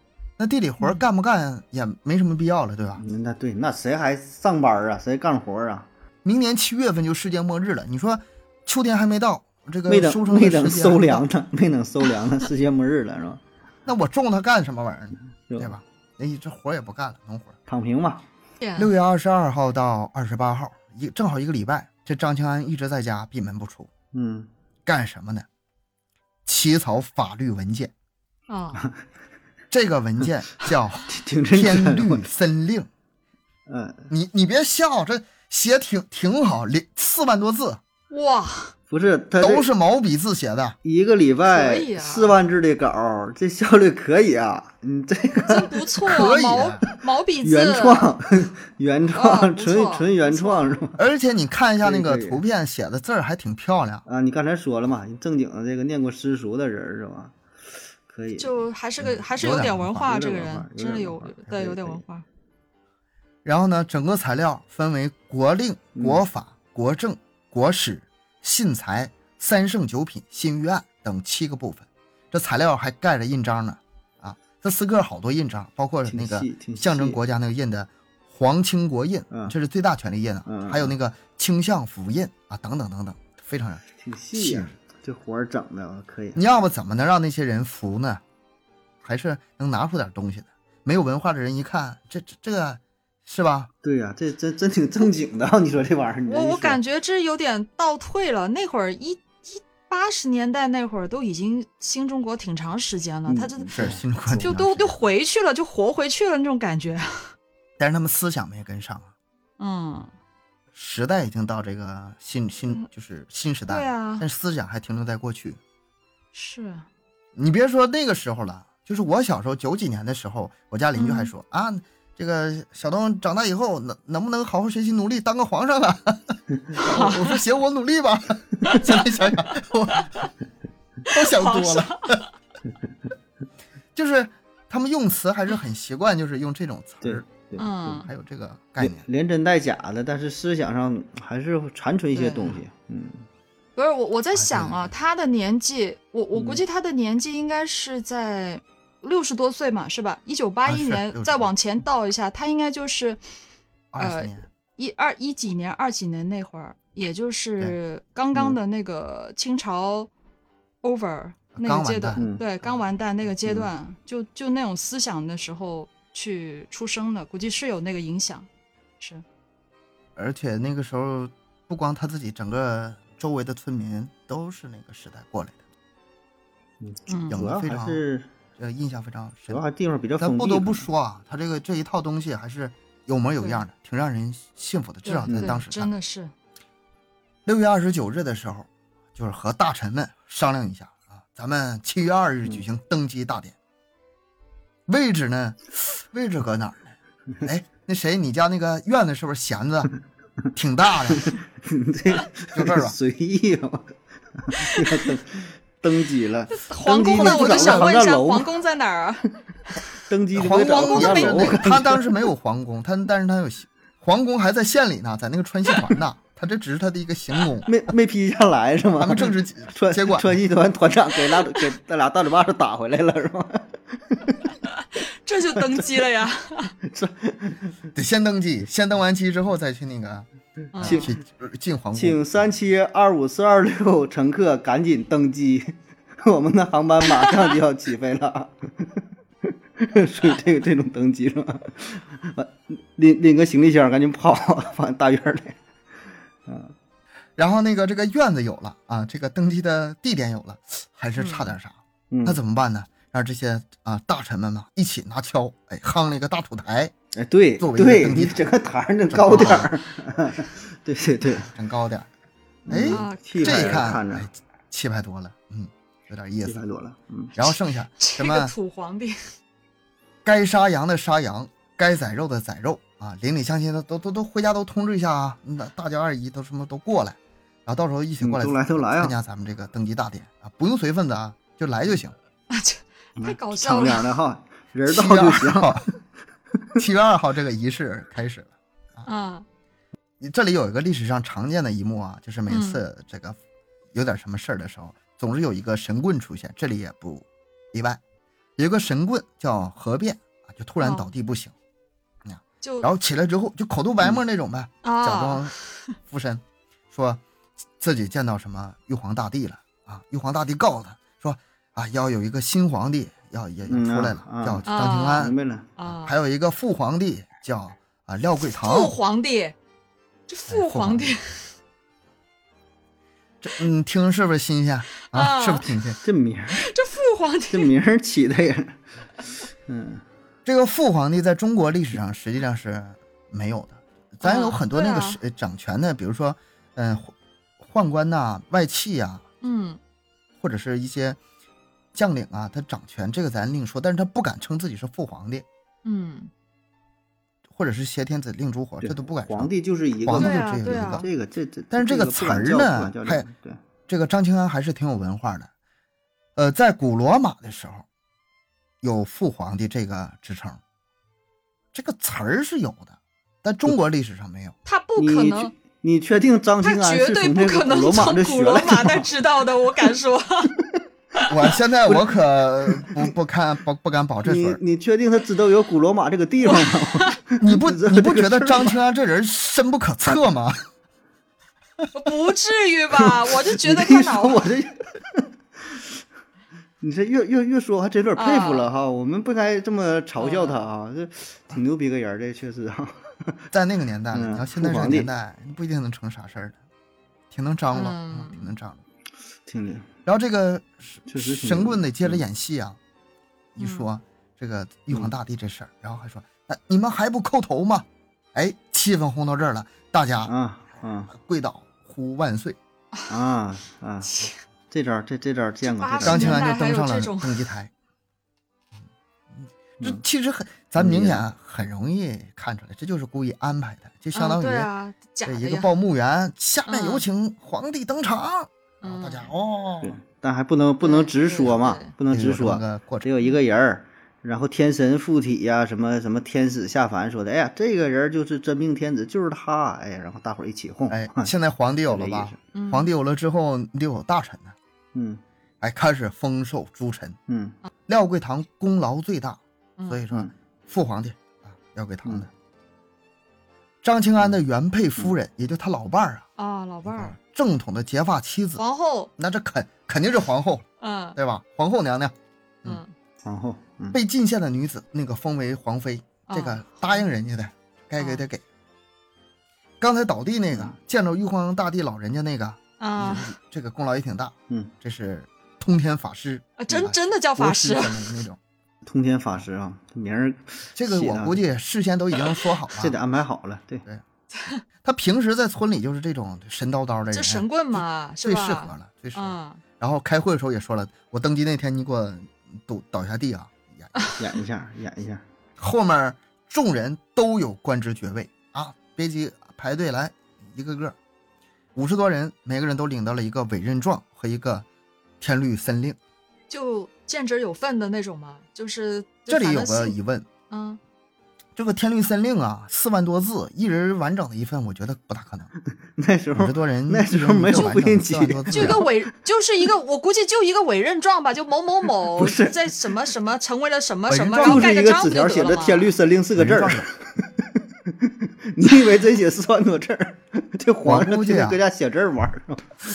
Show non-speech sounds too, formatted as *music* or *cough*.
那地里活儿干不干也没什么必要了，对吧？嗯，那对，那谁还上班啊？谁干活啊？明年七月份就世界末日了，你说秋天还没到，这个没收等成没的时等节收还没粮到，呢， *laughs* 没等收粮呢，世界末日了是 *laughs* 吧？那我种它干什么玩意儿呢？是对？吧？哎，这活儿也不干了，农活儿。躺平吧。天六月二十二号到二十八号，一正好一个礼拜，这张清安一直在家闭门不出，嗯，干什么呢？起草法律文件，啊，这个文件叫《 *laughs* 挺真天诚。律森令》。 *laughs* 嗯，你你别笑，这写挺挺好，连四万多字，哇，不是，他这都是毛笔字写的。一个礼可以拜啊四万字的稿儿，这效率可以啊！你这真不错啊，可以毛啊毛笔字，原创， *laughs* 原创，哦不错纯纯原创是吧？而且你看一下那个可以可以图片，写的字儿还挺漂亮。啊，你刚才说了嘛，正经的这个念过私塾的人儿是吧？可以，就还是个还是有有点点文文化化，嗯有这个点文化人有真的点有文化可对以有点可以文化，然后呢，整个材料分为国令、嗯国法、国政、国史、信财、三圣九品、新御案等七个部分。这材料还盖着印章呢，啊，这斯克尔好多印章，包括那个挺细挺细象征国家那个印的皇亲国印嗯，这是最大权力印啊，嗯嗯还有那个倾向府印啊，等等等等，非常。挺细呀、这活儿整的可以。你要不怎么能让那些人服呢？还是能拿出点东西的。没有文化的人一看，这这这，是吧？对呀、这真真挺正经的啊！你说这玩意儿，你这我一我说感觉这有点倒退了。那会儿一一八十年代那会儿都已经新中国挺长时间了，嗯他这嗯是新中国就年代都是这都样回去了，就活回去了那种感觉。但是他们思想没跟上啊，嗯，时代已经到这个新新就是新时代了，对啊但是思想还停留在过去。是，你别说那个时候了，就是我小时候九几年的时候，我家邻居嗯还说、啊，这个小东长大以后能能不能好好学习努力当个皇上啊？ *laughs* 我我说行，我努力吧。 *laughs* 现在想想，我都想多了。 *laughs* 就是他们用词还是很习惯，就是用这种词对儿，对，嗯还有这个概连念。连真带假的，但是思想上还是残存一对些东西。嗯，不是我我在对想啊，对对他的年纪，我我估嗯计他的年纪应该是在六十多岁嘛，是吧？一九八啊是一年60再往嗯前倒一下，他应该就是二十呃年，一二一几年、二几年那会儿，也就是刚嗯刚的那个清朝 over 那刚个阶完段，蛋嗯嗯对，刚完蛋那个阶段，就就那种思想的时候去出生的，估计是有那个影响，是，而且那个时候不光他自己，整个周围的村民都是那个时代过来的，嗯有主要非常还是这呃个印象非常主深要。还地方比较咱封闭。不得不，说啊，他这个这一套东西还是有模有样的，挺让人信服的，至对少在对当时啊真看。的是， *laughs* 六月二十九日的时候，就是和大臣们商量一下啊，咱们七月二日举嗯行登基大典。位置呢？位置搁哪儿呢？哎，那谁，你家那个院子是不是闲着？挺大的，你这就这儿啊吧嗯 *laughs* 随意吧。登登基了，皇宫呢登基的？我不就找想个问一航下，站楼皇吗？宫在哪儿啊？ *laughs* 登基的不皇得找宫他个航没站有楼吗？，他当时没有皇宫，他但是他有皇宫还在县里呢，在那个川西团呢，他这只是他的一个行 *laughs* 宫，没没批下来是吗？咱们政 *laughs* 治川接管川西团团长给拉给那俩大嘴巴子打回来了是吧？*laughs* 这就登基了呀！得先登记，先登完记之后再去那个嗯请去呃进皇宫，请三七二五四二六乘客赶紧登机， *laughs* 我们的航班马上就要起飞了。 *laughs* 属于这个这种登机是 *laughs* 吧？完拎拎个行李箱赶紧跑，往大院里。然后那个这个院子有了啊，这个登基的地点有了，还是差点啥，嗯，那怎么办呢？让这些啊大臣们嘛一起拿锹，哎，夯了一个大土台，哎，对作为一个对，登机你塔整个台儿整高点儿， *laughs* 对对对，整高点儿，哎，嗯啊气这派一人看看着哎气派多了，嗯，有点意气派思。多了，嗯，然后剩下什这么个土皇帝，该杀羊的杀羊，该宰肉的宰肉啊，邻里乡亲都都都都回家都通知一下啊，那大舅二姨都什么都过来，然后到时候一起过来，嗯都来都来啊参加咱们这个登基大典啊，不用随份子啊，就来就行。啊，这太搞笑了。敞亮 *laughs* 的哈，人儿七到月就二行。号， *laughs* 七月二号这个仪式开始了。啊，你这里有一个历史上常见的一幕啊，就是每嗯次这个有点什么事儿的时候，总是有一个神棍出现，这里也不例外。有一个神棍叫何变啊，就突然哦倒地不醒，就然后起来之后就口吐白沫那种呗，假啊装附身，说自己见到什么玉皇大帝了啊！玉皇大帝告诉他说啊，要有一个新皇帝要也要嗯出来啊了，啊叫张清啊安明，白了，啊还，有一个父皇帝叫啊廖桂堂，父皇帝，哎这父皇帝这嗯，听是不是新鲜啊？啊是不是挺新鲜？这名儿这父皇帝 *laughs* 这名儿起的也，嗯，这个父皇帝在中国历史上实际上是没有的，咱有很多啊对那啊个是呃掌权的，比如说嗯、宦宦官呐、外戚啊呀、嗯，或者是一些将领啊，他掌权，这个咱另说，但是他不敢称自己是父皇帝，嗯，或者是挟天子令诸侯，这都不敢称。皇帝就是一皇帝个，对啊就只有一对个。啊这个这这，但是这这个不敢词儿叫呢不敢叫这还个对，这个张清安还是挺有文化的。呃，在古罗马的时候，有父皇帝这个职称，这个词儿是有的，但中国历史上没有。他不你可确能，你确定张他清安绝是对从不这可个古能罗马从这古学罗来马那 *laughs* 的吗？知道的，我 *laughs* 敢说，我现在我可不不看不不敢保这水你儿。你确定他知道有古罗马这个地方 *laughs* 吗？你不这你不觉这得个事儿张清安这人深不可测吗？不至于吧？我就觉得你他一脑 *laughs* 说我这，你这越越越说，我还真有点佩服了啊哈。我们不该这么嘲嗯笑他啊，这挺牛逼个人儿，这确实啊。在那个年代，嗯你要现在这父个皇帝年代，你不一定能成啥事儿的，挺能张罗，嗯嗯挺能张罗。听着，然后这个确实挺嗯神棍得接着演戏啊，嗯一说这个玉皇大帝这事儿，然后还说，哎，你们还不叩头吗？哎，气氛烘到这儿了，大家啊啊跪倒呼万岁，啊啊！这招儿这这招儿见过，这这招张儿清见过安就登上还有了这种登基台。这嗯其实很，咱明显啊很容易看出来，这就是故意安排的，就相嗯当于对啊，假这的一个呀，报幕员，下面有嗯请皇帝登场，然后嗯大家哦，对但还不能不能直说嘛对对，不能就直有这么说。个过只程。有一个人儿，然后天神附体呀、什么什么天使下凡说的，哎呀，这个人就是真命天子，就是他，哎呀，然后大伙儿一起哄， *laughs* 哎，哼现在皇帝有了嗯这吧意思？嗯皇帝有了之后，你得有大臣呢。嗯哎，开始封授诸臣。嗯廖桂堂功劳最大，嗯所以说嗯父皇帝啊，廖桂堂的嗯。张清安的原配夫人，也就他老伴儿啊，啊，老伴儿，哦正统的结发妻子，皇后，那这肯肯定是皇后，嗯对吧？皇后娘娘嗯，皇后，嗯，被进献的女子，那个封为皇妃，啊这个答应人家的，该给得给。刚才倒地那个嗯，见着玉皇大帝老人家那个，啊这个功劳也挺大，嗯，这是通天法师，啊，哎真真的叫法国师师啊什，么的那种。通天法师啊，这名儿这个我估计事先都已经说好 *laughs* 了。这得安排好了，啊对，他平时在村里就是这种神叨叨的人，这神棍嘛，是最吧？适合了，最适合。嗯，然后开会的时候也说了，我登基那天你给我倒倒下地啊！呀演一下，演一下，后面众人都有官职爵位啊，别急，排队来，一个个，五十多人，每个人都领到了一个委任状和一个天律森令。就见者有份的那种嘛，就是这里有，就反个正疑是问，嗯，这个天律森令啊，四万多字，一人完整的一份，我觉得不大可能。那时五候十多人，那时候没有一个完整复印机四万多字啊 *laughs* 就一个委，就是一个，我估计就一个委任状吧，就某 *laughs* 某某不是在什么什么成为了什么委任什么，状然后就盖是一章纸不就条得写了着“天吗？，律森令”四个字文儿状，你以为真写四万多字儿？这皇我上估天计天啊搁家写字儿玩儿呢，